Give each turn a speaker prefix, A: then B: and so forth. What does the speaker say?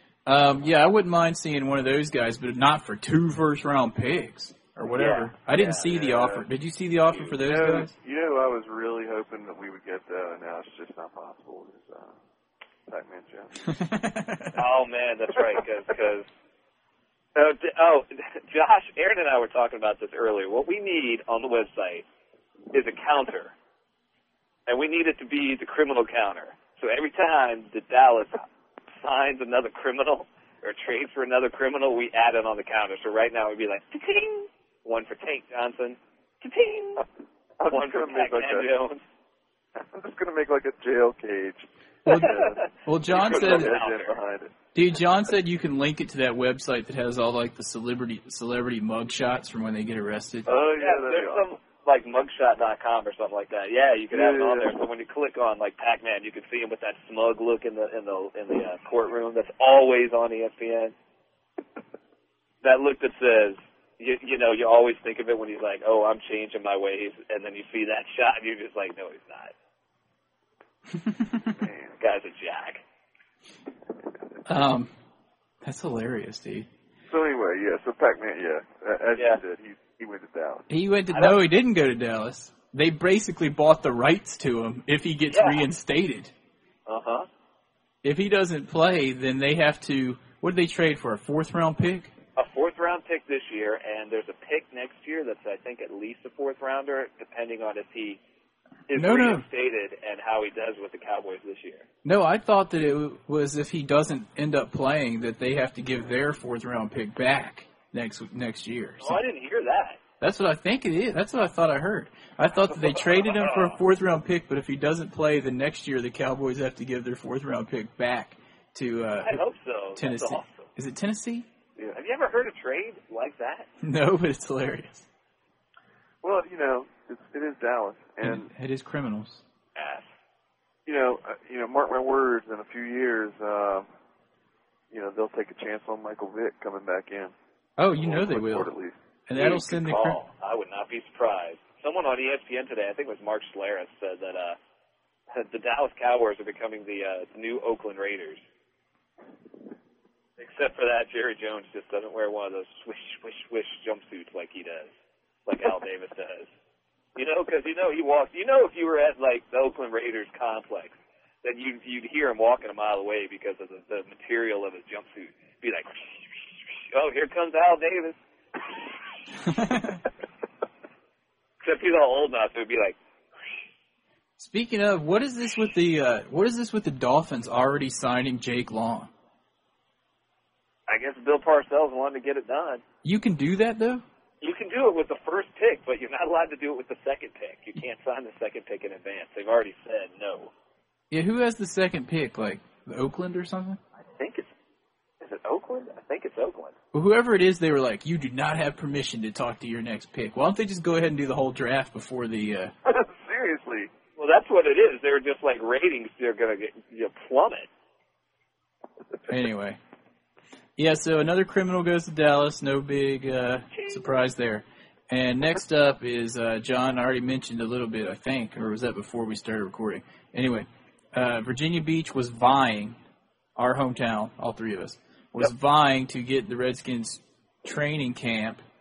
A: um, yeah, I wouldn't mind seeing one of those guys, but not for two first round picks or whatever.
B: Yeah,
A: I didn't
B: yeah,
A: see the
C: yeah.
A: offer. Did you see the offer for
C: you
A: those
C: know,
A: guys?
C: you know, I was really hoping that we would get that, and now it's just not possible. Is uh, Pac-Man Jones?
B: Oh man, that's right. Because oh, d- oh, Josh, Aaron, and I were talking about this earlier. What we need on the website is a counter, and we need it to be the criminal counter. So every time the Dallas signs another criminal or trades for another criminal, we add it on the counter. So right now it'd be like ting, one for Tank Johnson, ting,
C: I'm just
B: one for
C: going to make like
B: Pac-Man
C: a.
B: Jones.
C: I'm just going to make like a jail cage.
A: Well,
C: Yeah.
A: well, John
C: Put
A: said,
C: an edge in behind it.
A: dude, John said you can link it to that website that has all like the celebrity celebrity mug shots from when they get arrested.
C: Oh yeah,
B: Yeah,
C: that'd be
B: there's
C: awesome.
B: some like mugshot.com or something like that. Yeah, you could have it on
C: Yeah.
B: there. So when you click on like Pac-Man, you can see him with that smug look in the in the in the uh, courtroom. That's always on E ESPN. That look that says, you, you know, you always think of it when he's like, "Oh, I'm changing my ways," and then you see that shot, and you're just like, "No, he's not.
C: Man.
B: The guy's a jack."
A: um, that's hilarious, dude.
C: So anyway, yeah. So Pac-Man, yeah, a- as
B: Yeah.
C: you said, he he went to Dallas.
A: He went to
B: I don't-
A: no, he didn't go to Dallas. They basically bought the rights to him if he gets
B: Yeah.
A: reinstated.
B: Uh huh.
A: If he doesn't play, then they have to. What did they trade for? A fourth round pick?
B: a fourth round pick this year, and there's a pick next year that's I think at least a fourth rounder, depending on if he is
A: No, no.
B: reinstated and how he does with the Cowboys this year.
A: No, I thought that it w- was if he doesn't end up playing that they have to give their fourth round pick back next next year.
B: Oh,
A: So
B: I didn't hear that.
A: that's what I think it is. That's what I thought I heard. I thought that they traded him for a fourth round pick, but if he doesn't play, the next year the Cowboys have to give their fourth round pick back to uh,
B: I hope so. That's
A: Tennessee.
B: awesome.
A: Is it Tennessee?
C: Yeah.
B: Have you ever heard a trade like that?
A: No, but it's hilarious.
C: Well, you know, it's, it is Dallas, and
A: it is criminals.
B: Ass.
C: you know, uh, you know, mark my words, in a few years, uh, you know, they'll take a chance on Michael Vick coming back in.
A: Oh, you know
C: Or-
A: they
C: or
A: will,
C: At least.
A: and that'll
B: Good
A: send the cri-
B: call. I would not be surprised. Someone on E ESPN today, I think it was Mark Schlereth, said that uh, the Dallas Cowboys are becoming the uh, new Oakland Raiders. Except for that, Jerry Jones just doesn't wear one of those swish, swish, swish jumpsuits like he does, like Al Davis does. You know, because you know he walks. You know, if you were at like the Oakland Raiders complex, then you you'd hear him walking a mile away because of the, the material of his jumpsuit. Be like, oh, here comes Al Davis. Except he's all old now, so it'd be like,
A: Speaking of, what is this with the uh, what is this with the Dolphins already signing Jake Long?
B: I guess Bill Parcells wanted to get it done.
A: You can do that though.
B: You can do it with the first pick, but you're not allowed to do it with the second pick. You can't sign the second pick in advance. They've already said no.
A: Yeah, who has the second pick? Like the Oakland or something?
B: I think it's is it Oakland? I think it's Oakland.
A: Well, whoever it is, they were like, you do not have permission to talk to your next pick. Why don't they just go ahead and do the whole draft before the? Uh...
C: Seriously,
B: Well, that's what it is. They're just like ratings. They're gonna get you plummet.
A: Anyway, yeah. So another criminal goes to Dallas. No big uh, surprise there. And next up is uh, John. I already mentioned a little bit, I think, or was that before we started recording? Anyway, uh, Virginia Beach was vying, our hometown, all three of us, was vying to get the Redskins training camp